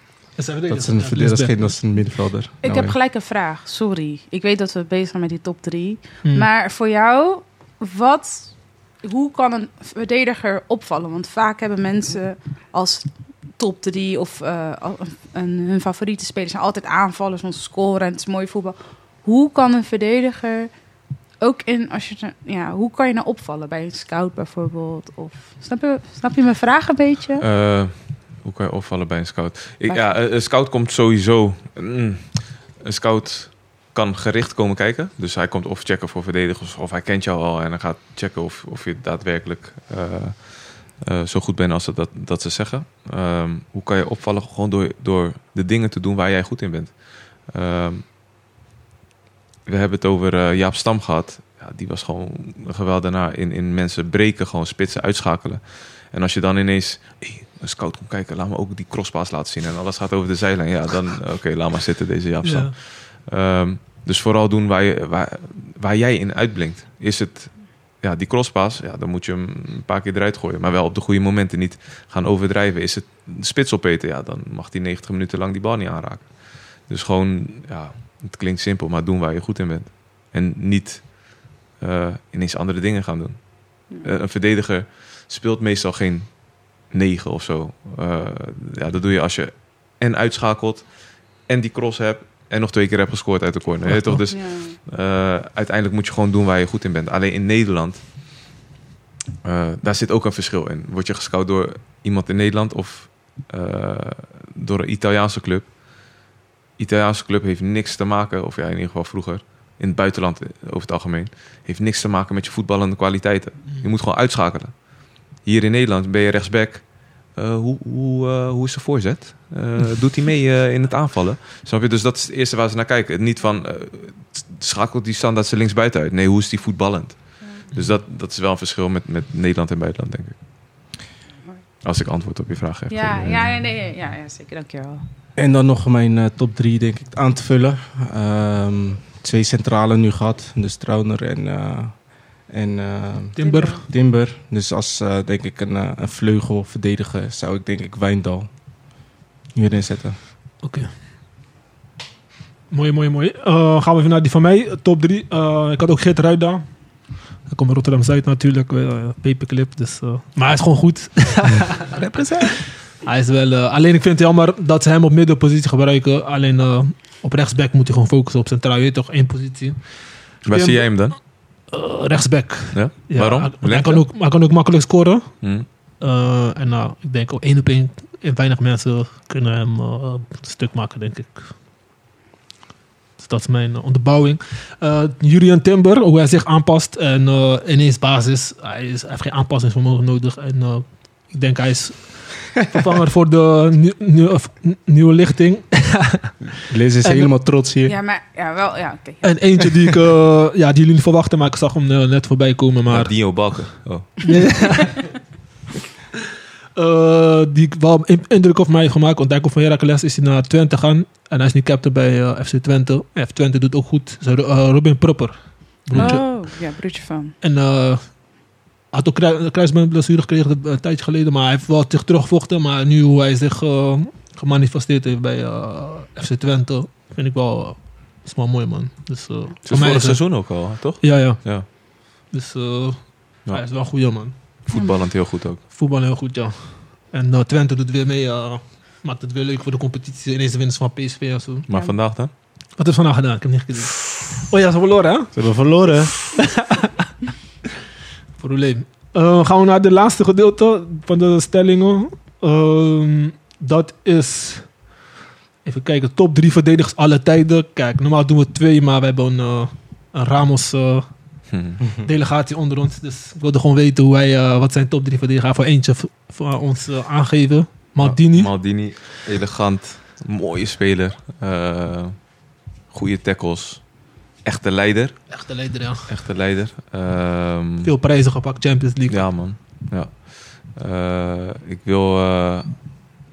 is een verdediger, dat is geen- dat is een middenvelder. Ik Nou, heb ja. gelijk een vraag, sorry. Ik weet dat we bezig zijn met die top drie. Mm. Maar voor jou, wat, hoe kan een verdediger opvallen? Want vaak hebben mensen als top drie of eh, al- een, hun favoriete spelers zijn altijd aanvallers, want ze scoren en het is mooi voetbal. Hoe kan een verdediger ook in als je er- ja, hoe kan je nou opvallen bij een scout bijvoorbeeld? Of snap je, snap je mijn vraag een beetje? Eh, hoe kan je opvallen bij een scout? Ik, ja, eh, een scout komt sowieso. mm, een scout kan gericht komen kijken. Dus hij komt of checken voor verdedigers, of hij kent jou al en dan gaat checken of, of je daadwerkelijk eh, eh, zo goed bent als ze dat, dat ze zeggen. Ehm, hoe kan je opvallen? Gewoon door, door de dingen te doen waar jij goed in bent. Ehm, we hebben het over eh, Jaap Stam gehad. Ja, die was gewoon een geweldenaar in, in mensen breken, gewoon spitsen uitschakelen. En als je dan ineens hey, een scout komt kijken, laat me ook die crosspaas laten zien en alles gaat over de zijlijn. Ja, dan oké, laat maar zitten deze Jaap Stam. Ja. Ehm, dus vooral doen waar, je, waar, waar jij in uitblinkt. Is het ja, die crosspas, ja, dan moet je hem een paar keer eruit gooien. Maar wel op de goede momenten niet gaan overdrijven. Is het de spits opeten, ja, dan mag die 90 minuten lang die bal niet aanraken. Dus gewoon, ja, het klinkt simpel, maar doen waar je goed in bent. En niet eh, ineens andere dingen gaan doen. Eh, een verdediger speelt meestal geen 9 of zo. Eh, ja, dat doe je als je en uitschakelt en die cross hebt en nog twee keer hebt gescoord uit de corner. Weet je toch? Dus eh, uiteindelijk moet je gewoon doen waar je goed in bent. Alleen in Nederland, eh, daar zit ook een verschil in. Word je gescout door iemand in Nederland of eh, door een Italiaanse club? Italiaanse club heeft niks te maken, of ja, in ieder geval vroeger, in het buitenland eh, over het algemeen, heeft niks te maken met je voetballende kwaliteiten. Je moet gewoon uitschakelen. Hier in Nederland ben je rechtsback. Eh, hoe, hoe, eh, hoe is de voorzet? Eh, doet hij mee eh, in het aanvallen? Snap je? Dus dat is het eerste waar ze naar kijken. Niet van, eh, schakelt die standaard ze links buiten uit. Nee, hoe is die voetballend? Dus dat, dat is wel een verschil met, met Nederland en buitenland, denk ik. Als ik antwoord op je vraag heb. Ja, Eh, ja, nee, nee, ja, ja, zeker, dankjewel. En dan nog mijn eh, top 3 denk ik aan te vullen. Ehm, twee centralen nu gehad, dus Trauner en, eh, en eh, Timber. Timber. Dus als eh, denk ik een, eh, een vleugel verdedigen zou ik denk ik Wijndal hierin zetten. Oké. Mooi, mooi, mooi. Eh, gaan we even naar die van mij, top 3. ik had ook Geert Ruida. Hij komt uit Rotterdam-Zuid natuurlijk, eh, paperclip. Dus, eh, maar hij is gewoon goed. Represent. Hij is wel, eh, alleen ik vind het jammer dat ze hem op middenpositie gebruiken. Alleen eh, op rechtsback moet hij gewoon focussen op centraal. Je weet toch, één positie. Waar zie jij hem dan? Eh, rechtsback. Ja? Ja, Waarom? hij- Hij kan, ook, hij kan ook makkelijk scoren. Hm. Eh, en nou, ik denk ook één op één. En weinig mensen kunnen hem eh, stuk maken, denk ik. Dus dat is mijn eh, onderbouwing. Eh, Julian Timber, hoe hij zich aanpast. En eh, ineens basis. Hij, is, hij heeft geen aanpassingsvermogen nodig. En eh, ik denk hij is vervanger voor de nieuw- nieuw- of nieuwe lichting. Liz is En- helemaal trots hier. Ja, maar ja, wel, ja, oké. En eentje die, ik, eh, ja, die jullie niet verwachten, maar ik zag hem eh, net voorbij komen. Maar Ah, Dio Balken. Oh. Eh, die ik wel in- indruk op mij heeft gemaakt. Want hij komt van Heracles, is hij naar Twente gaan. En hij is nu captain bij eh, FC Twente. F Twente doet ook goed. Zo, eh, Robin Propper. Broertje. Oh, ja, broertje van. En eh, had ook krui- een kruisbandblessure gekregen een tijdje geleden. Maar hij heeft wel zich terugvochten. Maar nu hoe hij zich eh, gemanifesteerd heeft bij eh, FC Twente. Vind ik wel, eh, is wel mooi man. Dus, eh, Het is vorig het- seizoen ook al, hè, toch? Ja, ja. Ja. Dus eh, Ja. hij is wel een goeie man. Voetballend heel goed ook. Voetbal heel goed, ja. En eh, Twente doet weer mee. eh, maakt het weer leuk voor de competitie. Ineens de winst van PSV en zo. Maar Ja. vandaag dan? Wat is vandaag gedaan? Ik heb het niet gezien. Oh ja, ze hebben verloren, hè? Ze hebben verloren. Probleem. Eh gaan we naar de laatste gedeelte van de stellingen. Ehm, dat is... Even kijken, top drie verdedigers alle tijden. Kijk, normaal doen we twee, maar we hebben een, eh, een Ramos-delegatie Hm. onder ons. Dus ik wilde gewoon weten hoe hij, eh, wat zijn top drie verdedigers. Hij voor eentje v- voor ons eh, aangeven. Maldini. Maldini, elegant, mooie speler. eh, goede tackles. Echte leider. Echte leider, ja. Echte leider. Ehm, Veel prijzen gepakt, Champions League. ja, man. Ja. Eh, ik wil, eh,